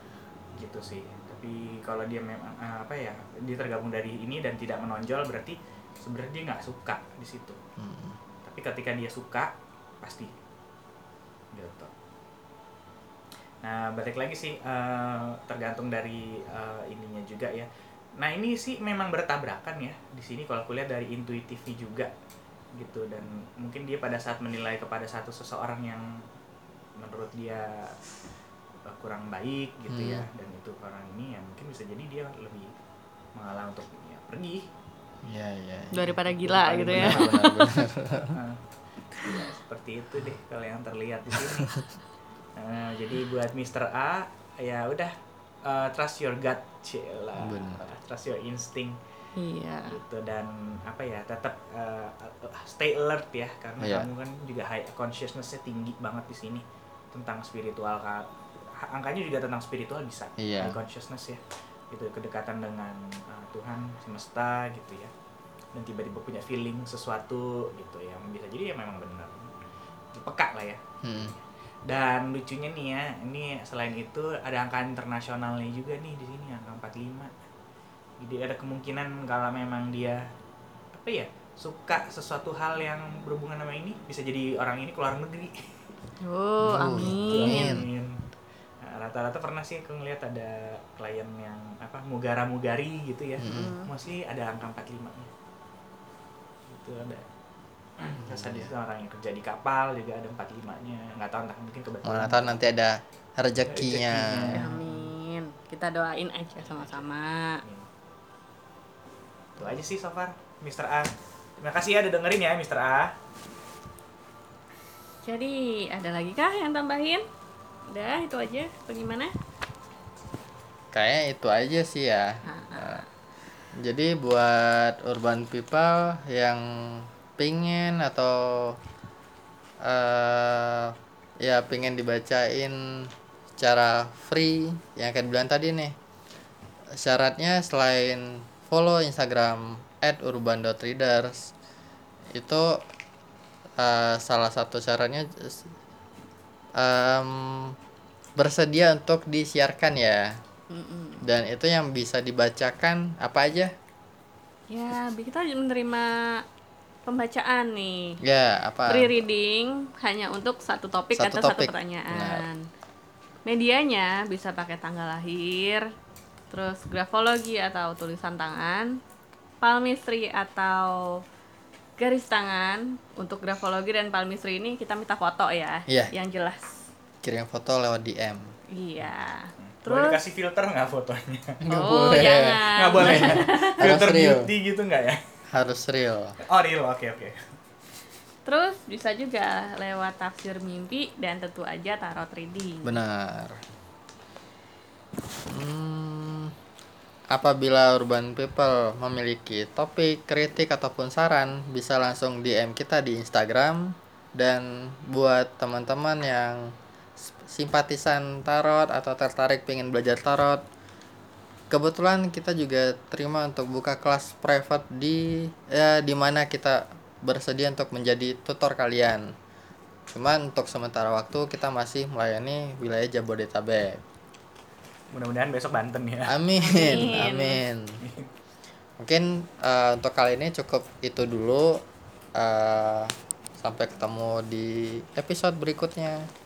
gitu sih tapi kalau dia memang eh, apa ya dia tergabung dari ini dan tidak menonjol berarti sebenarnya dia nggak suka di situ Hmm. tapi ketika dia suka pasti gitu nah balik lagi sih eh, tergantung dari eh, ininya juga ya nah ini sih memang bertabrakan ya di sini kalau kulihat dari intuitifnya juga gitu dan mungkin dia pada saat menilai kepada satu seseorang yang menurut dia eh, kurang baik gitu Hmm. ya dan itu orang ini ya mungkin bisa jadi dia lebih mengalah untuk ya pergi Iya iya. iya. Daripada gila Paling gitu ya. Benar benar benar. Nah, ya, seperti itu deh kalau yang terlihat di sini. Nah, jadi buat Mr. A ya udah uh, trust your gut, cila. Trust your instinct Iya. gitu dan apa ya tetap uh, stay alert ya karena Iya. kamu kan juga high consciousness-nya tinggi banget di sini tentang spiritual angkanya juga tentang spiritual bisa Iya. high consciousness ya gitu kedekatan dengan uh, Tuhan semesta gitu ya dan tiba-tiba punya feeling sesuatu gitu yang bisa jadi ya memang benar peka lah ya Hmm. Dan lucunya nih ya ini selain itu ada angka internasionalnya juga nih di sini angka 45 Jadi ada kemungkinan kalau memang dia apa ya suka sesuatu hal yang berhubungan sama ini bisa jadi orang ini keluar negeri. Oh, Oh, amin. amin. Nah, rata-rata pernah sih aku ngeliat ada klien yang apa mugara-mugari gitu ya. Mm-mm. Mostly ada angka 45 nya. Itu ada. Terus ada orang yang kerja di kapal juga ada 45 nya. Nggak tahu entah mungkin kebetulan. Mana tahu nanti ada rezekinya. Rezekinya. Amin. Kita doain aja sama-sama. Itu aja sih so far, Mr. A. Terima kasih ya udah dengerin ya Mr. A. Jadi, ada lagi kah yang tambahin? Udah, itu aja. Bagaimana? Kayaknya itu aja sih ya. Ah, Nah, jadi buat urban people yang pingin atau eh ya pingin dibacain secara free yang kayak bilang tadi nih. Syaratnya selain follow Instagram @urban.readers itu eh, salah satu syaratnya em, bersedia untuk disiarkan ya. Mm-mm. dan itu yang bisa dibacakan apa aja? Ya, kita menerima pembacaan nih. ya apa Free reading hanya untuk satu topik Satu atau satu topik. pertanyaan. Medianya bisa pakai tanggal lahir, terus grafologi atau tulisan tangan, palmistry atau garis tangan. Untuk grafologi dan palmistry ini kita minta foto ya, Iya. yang jelas. kirim foto lewat DM Iya. Boleh Terus dikasih filter nggak fotonya? Nggak oh boleh. jangan. Nggak boleh. ya? filter beauty gitu nggak ya? Harus real Oh real, oke oke. Terus bisa juga lewat tafsir mimpi dan tentu aja tarot reading. benar Hmm, apabila urban people memiliki topik kritik ataupun saran bisa langsung DM kita di Instagram dan buat teman-teman yang simpatisan tarot atau tertarik pengen belajar tarot kebetulan kita juga terima untuk buka kelas private di ya di mana kita bersedia untuk menjadi tutor kalian cuman untuk sementara waktu kita masih melayani wilayah Jabodetabek Mudah-mudahan besok Banten ya. amin Amin. amin mungkin eh, untuk kali ini cukup itu dulu Eh, sampai ketemu di episode berikutnya